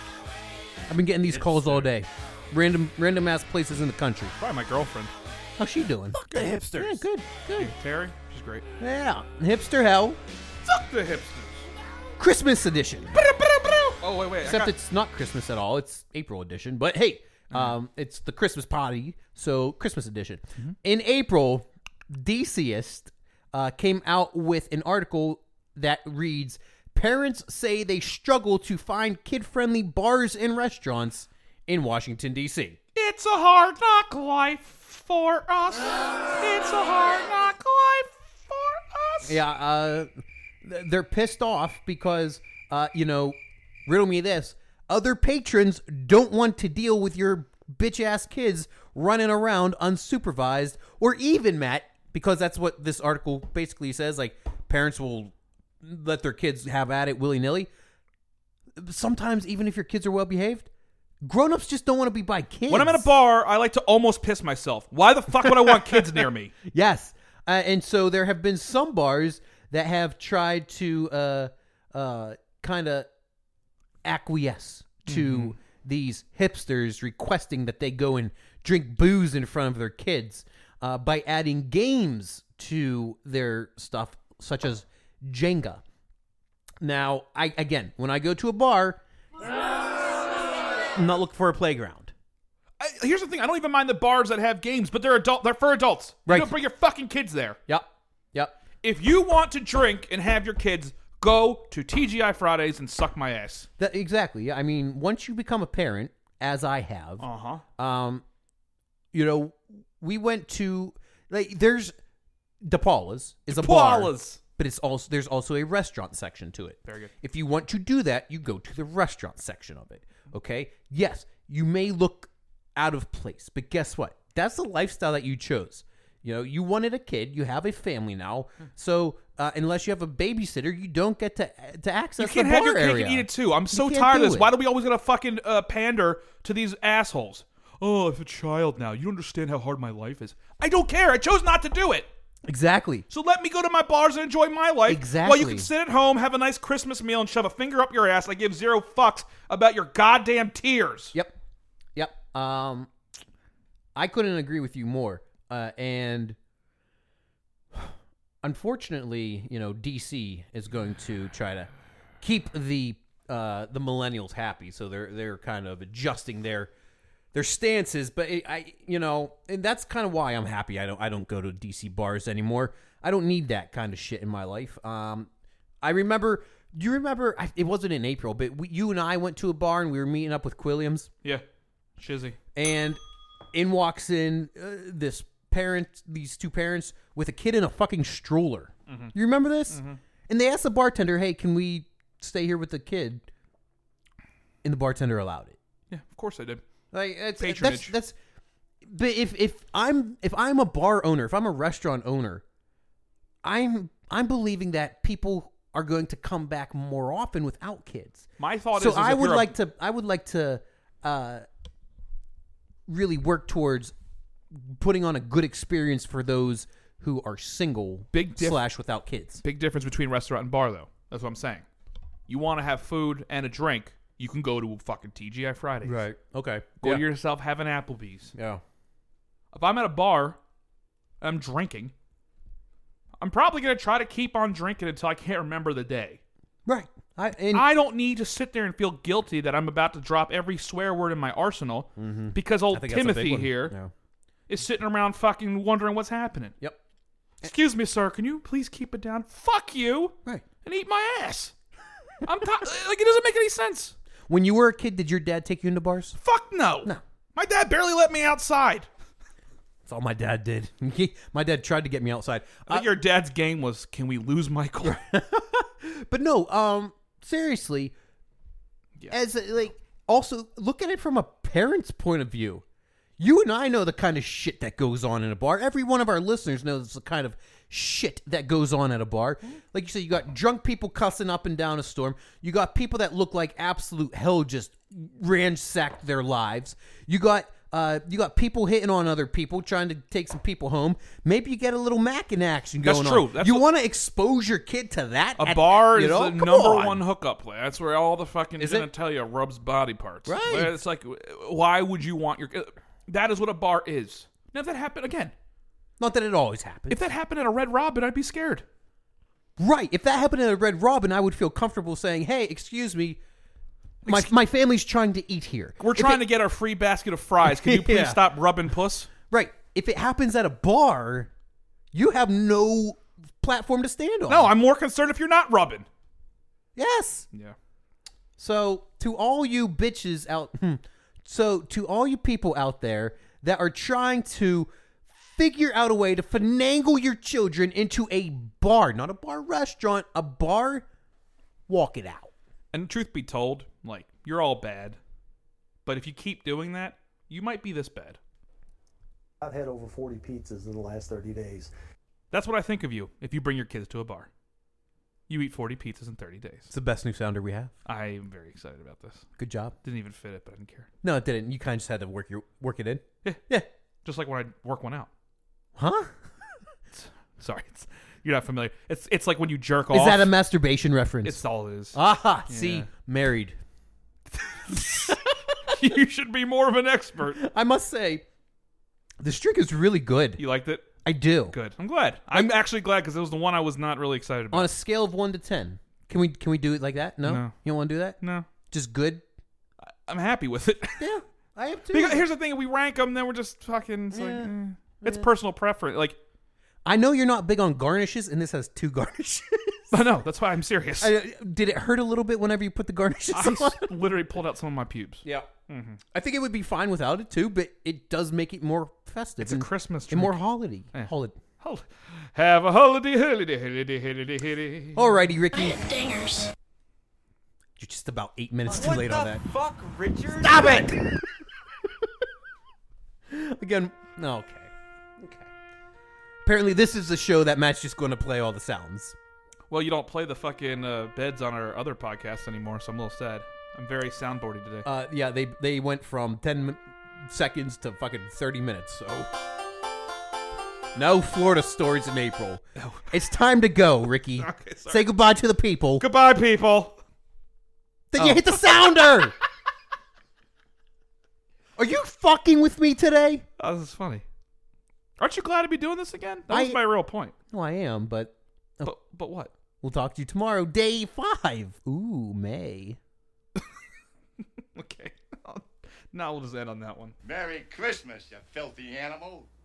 I've been getting these calls all day. Random random ass places in the country. Probably my girlfriend. How's she doing? the hipsters. Yeah, good, good. Terry, she's great. Yeah. Hipster hell. Fuck the hipsters. Christmas edition. Oh wait, wait. I Except got- it's not Christmas at all. It's April edition. But hey, Um, it's the Christmas potty, so Christmas edition. In April, Deseist uh, came out with an article that reads Parents say they struggle to find kid friendly bars and restaurants in Washington, D.C. It's a hard knock life for us. It's a hard knock life for us. Yeah, uh, th- they're pissed off because, uh, you know, riddle me this. Other patrons don't want to deal with your bitch ass kids running around unsupervised or even, Matt, because that's what this article basically says. Like, parents will let their kids have at it willy nilly. Sometimes, even if your kids are well behaved, grown ups just don't want to be by kids. When I'm at a bar, I like to almost piss myself. Why the fuck would I want kids near me? Yes, uh, and so there have been some bars that have tried to uh, uh, kind of acquiesce to these hipsters requesting that they go and drink booze in front of their kids uh, by adding games to their stuff, such as Jenga. Now, I again, when I go to a bar, I'm not looking for a playground. I, here's the thing: I don't even mind the bars that have games, but they're adult. They're for adults. Right. You don't bring your fucking kids there. Yep, yep. If you want to drink and have your kids, go to TGI Fridays and suck my ass. That, exactly. Yeah. I mean, once you become a parent, as I have, Uh huh. um, you know, we went to like there's DePaula's is a bar, Koalas. but it's also there's also a restaurant section to it. Very good. If you want to do that, you go to the restaurant section of it. Okay. Yes, you may look out of place, but guess what? That's the lifestyle that you chose. You know, you wanted a kid. You have a family now, so uh, unless you have a babysitter, you don't get to to access You can't the have bar your cake area. and eat it too. I'm so can't tired of do this. it. Why do we always gotta fucking uh, pander to these assholes? Oh, if a child now, you don't understand how hard my life is. I don't care. I chose not to do it. Exactly. So let me go to my bars and enjoy my life. While Exactly. you can sit at home, have a nice Christmas meal, and shove a finger up your ass. I give zero fucks about your goddamn tears. Yep. Yep. Um, I couldn't agree with you more. Uh, and unfortunately, you know, DC is going to try to keep the uh, the millennials happy, so they're they're kind of adjusting their their stances. But it, I, you know, and that's kind of why I'm happy. I don't I don't go to DC bars anymore. I don't need that kind of shit in my life. Um, I remember. Do you remember? I, it wasn't in April, but we, you and I went to a bar and we were meeting up with Quilliams Yeah. Shizzy. and in walks in uh, this parent, these two parents with a kid in a fucking stroller. You remember this? And they asked the bartender, "Hey, can we stay here with the kid?" And the bartender allowed it. Yeah, of course I did. Like it's, Patronage. That's, that's but if if I'm if I'm a bar owner, if I'm a restaurant owner, I'm I'm believing that people are going to come back more often without kids My thought so is, is I if would you're a- like to I would like to uh, really work towards putting on a good experience for those who are single Big diff- slash without kids. Big difference between restaurant and bar, though. That's what I'm saying. You want to have food and a drink, you can go to a fucking TGI Fridays. Okay. Go to yourself, have an Applebee's. yeah. If I'm at a bar, I'm drinking. I'm probably gonna try to keep on drinking until I can't remember the day. Right. I and I don't need to sit there and feel guilty that I'm about to drop every swear word in my arsenal Mm-hmm. because old Timothy here is Yeah. sitting around fucking wondering what's happening. Yep. Excuse me, sir. Can you please keep it down? Fuck you Right. and eat my ass. I'm ti like it doesn't make any sense. When you were a kid, did your dad take you into bars? Fuck no. No. My dad barely let me outside. That's all my dad did. my dad tried to get me outside. I think your dad's game was, can we lose Michael? But no, um, seriously, Yeah. as a, like also look at it from a parent's point of view. You and I know the kind of shit that goes on in a bar. Every one of our listeners knows the kind of shit that goes on at a bar. Mm-hmm. Like you said, you got drunk people cussing up and down a storm. You got people that look like absolute hell just ransacked their lives. You got uh, you got people hitting on other people, trying to take some people home. Maybe you get a little Mac in action That's going true. on. That's you what- want to expose your kid to that? A at- bar you is know? the Come number on. one hookup play. That's where all the fucking Is it? genitalia rubs body parts. Right. Where It's like, why would you want your? uh, That is what a bar is. Now, if that happened again, Not that it always happens. if that happened at a Red Robin, I'd be scared. right. If that happened at a Red Robin, I would feel comfortable saying, hey, excuse me, My, my family's trying to eat here. We're If it- trying to get our free basket of fries. Can you please Yeah. stop rubbing puss? Right. If it happens at a bar, you have no platform to stand on. No, I'm more concerned if you're not rubbing. Yes. Yeah. So to all you bitches out, hmm. so to all you people out there that are trying to figure out a way to finagle your children into a bar, not a bar restaurant, a bar, walk it out. And truth be told, like, you're all bad. But if you keep doing that, you might be this bad. I've had over 40 pizzas in the last 30 days. That's what I think of you if you bring your kids to a bar. You eat 40 pizzas in 30 days. It's the best new sounder we have. I am very excited about this. Good job. Didn't even fit it, but I didn't care. No, it didn't. You kind of just had to work your work it in. Yeah. Yeah. Just like when I work one out. Huh? Sorry, it's, you're not familiar. It's it's like when you jerk off. Is that a masturbation reference? It's all it is. Aha, ah, see, Yeah. married. you should be more of an expert. I must say, this drink is really good. You liked it? I do. Good. I'm glad. I'm actually glad because it was the one I was not really excited about. On a scale of one to ten, can we can we do it like that? No, No. you don't want to do that. no, Just good. I'm happy with it. Yeah, I am too. because here's the thing: we rank them, then we're just fucking. It's, like, Yeah. eh. it's personal preference. Like, I know you're not big on garnishes, and this has two garnishes. but no, that's why I'm serious. I, I- did it hurt a little bit whenever you put the garnishes on? s- literally pulled out some of my pubes. Yeah, I think it would be fine without it too, but it does make it more festive. It's a and, Christmas Mm. and drink. more holiday. Holiday. Hol- Have a holiday, holiday, holiday, holiday, holiday. Alrighty, Ricky. You're just about eight minutes too What late the on that. fuck, Richard? Stop it! Again, no, okay. Okay. Apparently, this is the show that Matt's just going to play all the sounds. Well, you don't play the fucking uh, beds on our other podcast anymore, so I'm a little sad. I'm very soundboardy today. Uh, yeah, they they went from 10 min- seconds to fucking 30 minutes, so. No Florida stories in April. Oh. It's time to go, Ricky. Okay, sorry. Say goodbye to the people. Goodbye, people. then you hit the sounder! Are you fucking with me today? Oh, this is funny. Aren't you glad to be doing this again? That was I- Oh. my real point. No, I am, but But but what? We'll talk to you tomorrow, day five. Ooh, May. Okay. now we'll just end on that one. Merry Christmas, you filthy animal.